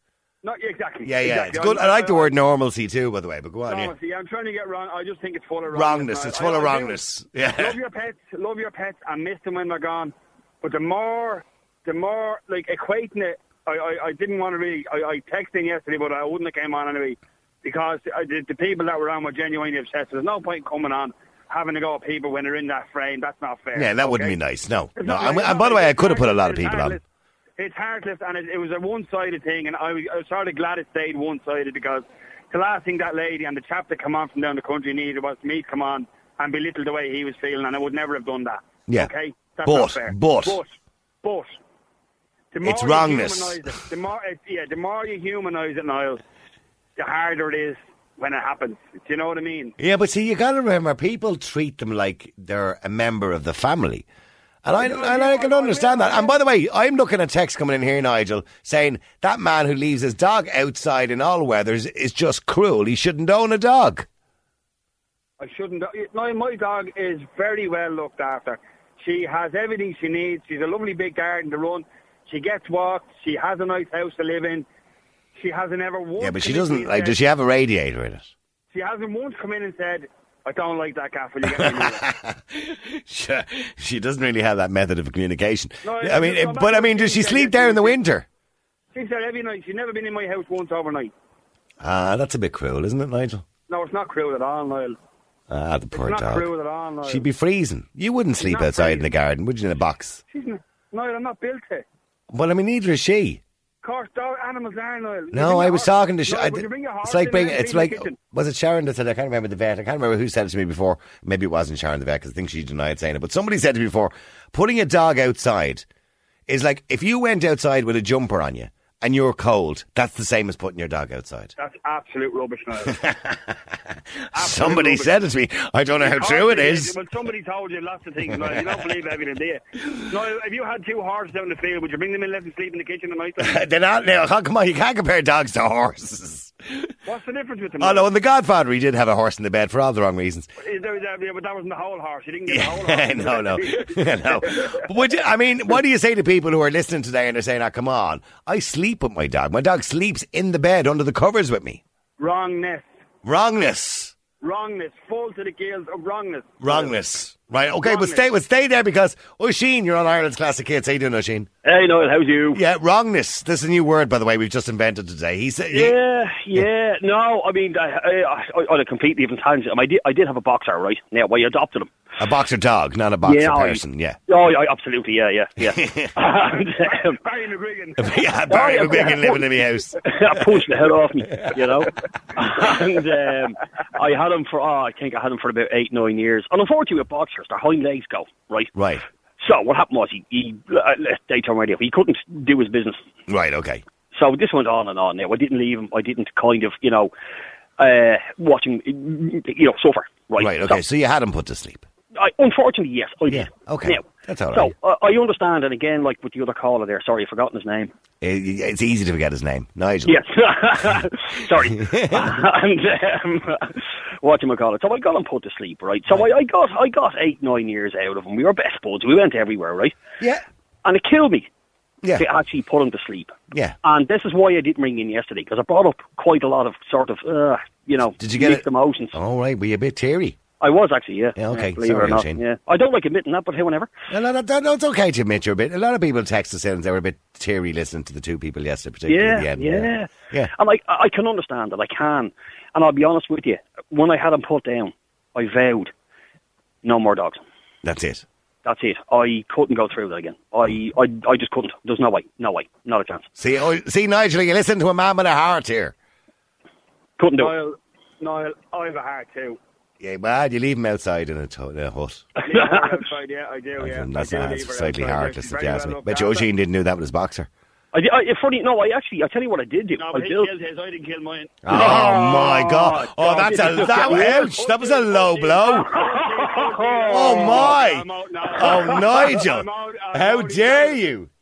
Not yeah, exactly. Yeah, yeah. It's exactly. Uh, good. I like the word normalcy too, by the way, but go on. Yeah. No, see, I'm trying to get wrong. I just think it's full of Wrongness, wrongness. it's I- full I- of I do. wrongness. Yeah. Love your pets. Love your pets. I miss them when they're gone. But the more, the more like equating it. I, I, I didn't want to really. I, I texted in yesterday, but I wouldn't have came on anyway because I, the, the people that were on were genuinely obsessed. There's no point coming on having to go at people when they're in that frame. That's not fair. Yeah, that wouldn't okay? be nice. No. It's No. not And, nice. and by the way, I It's could have put a heartless. lot of It's people on. heartless. It's heartless, and it, it was a one-sided thing, and I was, I was sort of glad it stayed one-sided because the last thing that lady and the chap that come on from down the country needed was me to come on and belittle the way he was feeling, and I would never have done that. Yeah. Okay. That's But- not fair. but- but, but the more It's you wrongness. humanise it, the more, it, yeah, the more you humanise it, Niall, the harder it is when it happens. Do you know what I mean? Yeah, but see, you got to remember, people treat them like they're a member of the family. And I, and I can understand that. And by the way, I'm looking at texts coming in here, Nigel, saying that man who leaves his dog outside in all weathers is just cruel. He shouldn't own a dog. I shouldn't. No, my dog is very well looked after. She has everything she needs. She's a lovely big garden to run. She gets walked. She has a nice house to live in. She hasn't ever once. Yeah, but she come in doesn't, and like, said- does she have a radiator in it? She hasn't once come in and said, "I don't like that cat." Will you get me another?" She, she doesn't really have that method of communication. No, I mean, it's it- not but I that mean, does she sleep there in the winter? She's there every night. She's never been in my house once overnight. Ah, that's a bit cruel, isn't it, Nigel? No, it's not cruel at all, Niall. Ah, the poor It's not dog. cruel at all, Niall. She'd be freezing. You wouldn't sleep not outside in the garden, would you, in a box? She's n- Niall, I'm not built to. Well, I mean, neither is she. Of course, dog animals are, Niall. You bring No, your I was horse- talking to. Sh- Niall, I will did- you bring your horse it's like in bring. and It's leave the like. kitchen? Was it Sharon that said? I can't remember the vet. I can't remember who said it to me before. Maybe it wasn't Sharon the vet because I think she denied saying it. But somebody said to me before, putting a dog outside is like if you went outside with a jumper on you and you're cold. That's the same as putting your dog outside. That's absolute rubbish, Niall. Somebody rubbish. said it to me. I don't know how true it is. Well, somebody told you lots of things, Niall. You don't believe everything, do you? Niall, if you had two horses out in the field, would you bring them in and let them sleep in the kitchen at night? time? They're not now. How come on? You can't compare dogs to horses. What's the difference with them? Oh no! In The Godfather, he did have a horse in the bed for all the wrong reasons. Is there, yeah, but that wasn't the whole horse. You didn't get the whole Yeah, horse. no, no, no. But would you, I mean, what do you say to people who are listening today and they're saying, "Ah, come on, I sleep with my dog. My dog sleeps in the bed under the covers with me." Wrongness. Wrongness, Wrongness. Fall to the gills of wrongness. wrongness. Right? Okay, but Wrongness. stay, but stay there because O'Sheen, you're on Ireland's Classic Kids. How you doing, O'Sheen? Hey Noel, how's you? Yeah, wrongness. This is a new word, by the way. We've just invented today. He said, he- Yeah, yeah. No, I mean, I, I, I, on a completely different tangent, I, mean, I, did, I did have a boxer, right? Yeah, well, you adopted him. a boxer dog, not a boxer Yeah, I- person." Yeah. Oh, yeah, absolutely, yeah, yeah, yeah. and, um, Barry McGuigan. Yeah, Barry Oh, yeah. McGuigan living in my house. I pushed the hell off me, you know. and um, I had him for, oh, I think I had him for about eight, nine years. And unfortunately, with boxers, their hind legs go, right? Right, So what happened was he, he uh, daytime radio, he couldn't do his business. right, okay. So this went on and on. Now I didn't leave him. I didn't kind of, you know, uh, watch him, you know, suffer. Right. Right, okay. So So you had him put to sleep. I, unfortunately, yes. I did. Yeah, okay. Now, That's all right. So uh, I understand, and again, like with the other caller there. Sorry, I've forgotten his name. It- It's easy to forget his name, Nigel. Yes. sorry. and um, what do call it? So I got him put to sleep. Right. So I, I got I got eight nine years out of him. We were best buds. We went everywhere. Right. Yeah. And it killed me. Yeah. to actually put him to sleep. Yeah. And this is why I didn't ring in yesterday because I brought up quite a lot of sort of, uh, you know, Did you get mixed it? emotions. All right, were you a bit teary? I was actually, yeah. Yeah, okay. believe it Sorry, or not. Eugene. Yeah. I don't like admitting that, but hey, whenever. No, no, no, no, it's okay to admit you're a bit. A lot of people text us in and they were a bit teary listening to the two people yesterday, particularly Yeah, at the end. yeah, Yeah. And like, I I can understand that. I can, and I'll be honest with you. When I had him put down, I vowed, no more dogs. That's it. That's it. I couldn't go through that again. I, I, I just couldn't. There's no way. No way. Not a chance. See, oh, see, Nigel, you listen to a man with a heart here. Couldn't do it. Niall, Niall, I have a heart too. Yeah, man, you leave him outside in a, to- in a hut. Leave her outside, yeah, I do, Oh, yeah. And that's I do not leave it's her slightly outside, yeah. heartless She's if very you ask well me. looked But after. Eugene didn't do that with his boxer. I, di- I, funny. No, I actually. I tell you what, I did do. No, I but he built. killed his, I didn't kill mine. Oh, my God. Oh, that's a. That, ouch, that was a low blow. Oh my. I'm out now. Oh, Nigel. I'm out, I'm How out. dare you?